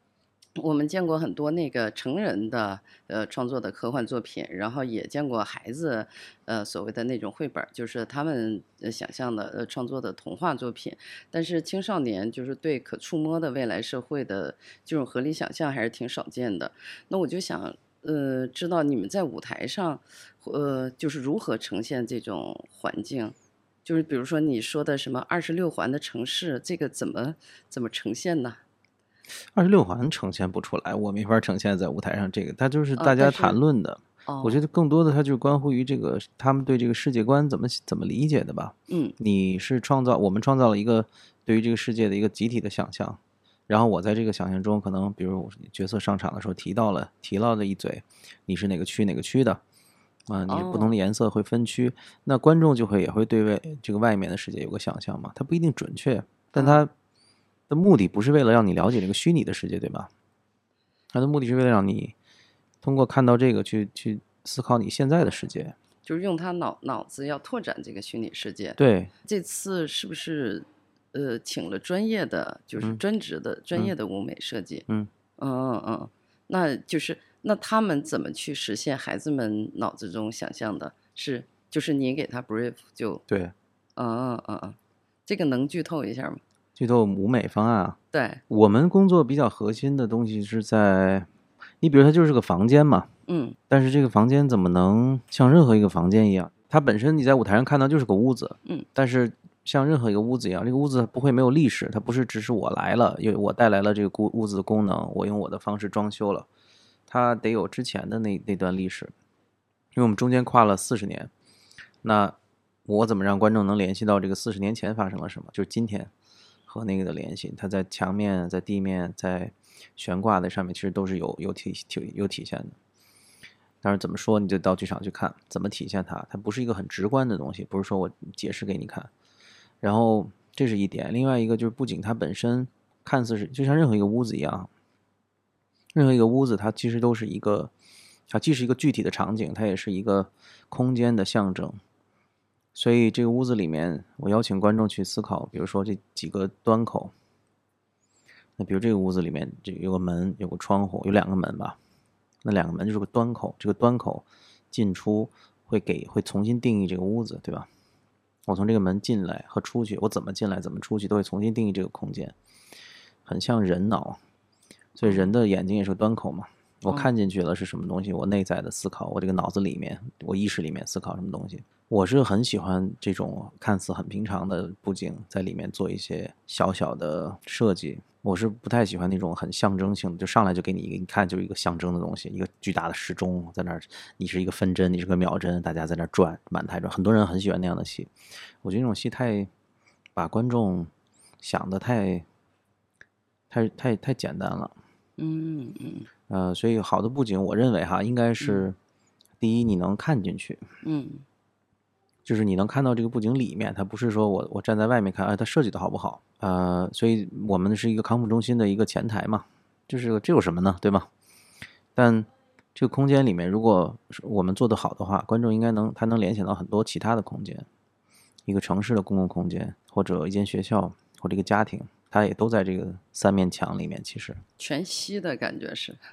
我们见过很多那个成人的呃创作的科幻作品，然后也见过孩子呃所谓的那种绘本儿，就是他们呃想象的呃创作的童话作品。但是青少年就是对可触摸的未来社会的这种合理想象还是挺少见的。那我就想，呃，知道你们在舞台上，呃，就是如何呈现这种环境。就是比如说你说的什么二十六环的城市，这个怎么怎么呈现呢？二十六环呈现不出来，我没法呈现在舞台上这个，它就是呃大家但是谈论的。哦，我觉得更多的它就关乎于这个他们对这个世界观怎么怎么理解的吧。嗯你是创造，我们创造了一个对于这个世界的一个集体的想象，然后我在这个想象中，可能比如我角色上场的时候提到了提到了一嘴，你是哪个区哪个区的，啊、你不同的颜色会分区，那观众就会也会对外这个外面的世界有个想象嘛，它不一定准确，但它的目的不是为了让你了解这个虚拟的世界，对吧？它的目的是为了让你通过看到这个去去思考你现在的世界，就是用他脑脑子要拓展这个虚拟世界。对，这次是不是呃请了专业的，就是嗯专职的、专嗯业的舞美设计？嗯嗯嗯嗯，那就是那他们怎么去实现孩子们脑子中想象的？是就是你给他 brief 就对，嗯嗯嗯嗯，这个能剧透一下吗？剧透舞美方案啊。对，我们工作比较核心的东西是在，你比如它就是个房间嘛，嗯但是这个房间怎么能像任何一个房间一样？它本身你在舞台上看到就是个屋子，嗯，但是像任何一个屋子一样，这个屋子不会没有历史，它不是只是我来了，因为我带来了这个屋屋子的功能，我用我的方式装修了，它得有之前的那那段历史，因为我们中间跨了四十年，那我怎么让观众能联系到这个四十年前发生了什么？就是今天和那个的联系，它在墙面、在地面、在悬挂在上面，其实都是有有体体有体现的。但是怎么说，你就到剧场去看怎么体现它，它不是一个很直观的东西，不是说我解释给你看。然后这是一点，另外一个就是不仅它本身看似是就像任何一个屋子一样，任何一个屋子它其实都是一个，它既是一个具体的场景，它也是一个空间的象征。所以这个屋子里面，我邀请观众去思考，比如说这几个端口。那比如这个屋子里面，这有个门，有个窗户，有两个门吧。那两个门就是个端口，这个端口进出会给会重新定义这个屋子，对吧？我从这个门进来和出去，我怎么进来怎么出去都会重新定义这个空间，很像人脑，所以人的眼睛也是个端口嘛。我嗯看进去了是什么东西，我内在的思考，我这个脑子里面，我意识里面思考什么东西。我是很喜欢这种看似很平常的布景，在里面做一些小小的设计。我是不太喜欢那种很象征性的，就上来就给你一个，一看就是一个象征的东西，一个巨大的时钟在那儿，你是一个分针，你是个秒针，大家在那儿转，满台转。很多人很喜欢那样的戏，我觉得那种戏太把观众想的太太太太简单了。嗯嗯呃，所以好的布景，我认为哈，应该是第一，你能看进去，嗯就是你能看到这个布景里面，它不是说我我站在外面看，哎，它设计的好不好？呃，所以我们是一个康复中心的一个前台嘛，就是这有什么呢，对吧？但这个空间里面，如果是我们做得好的话，观众应该能他能联想到很多其他的空间，一个城市的公共空间，或者一间学校，或者一个家庭，它也都在这个三面墙里面，其实。全息的感觉是，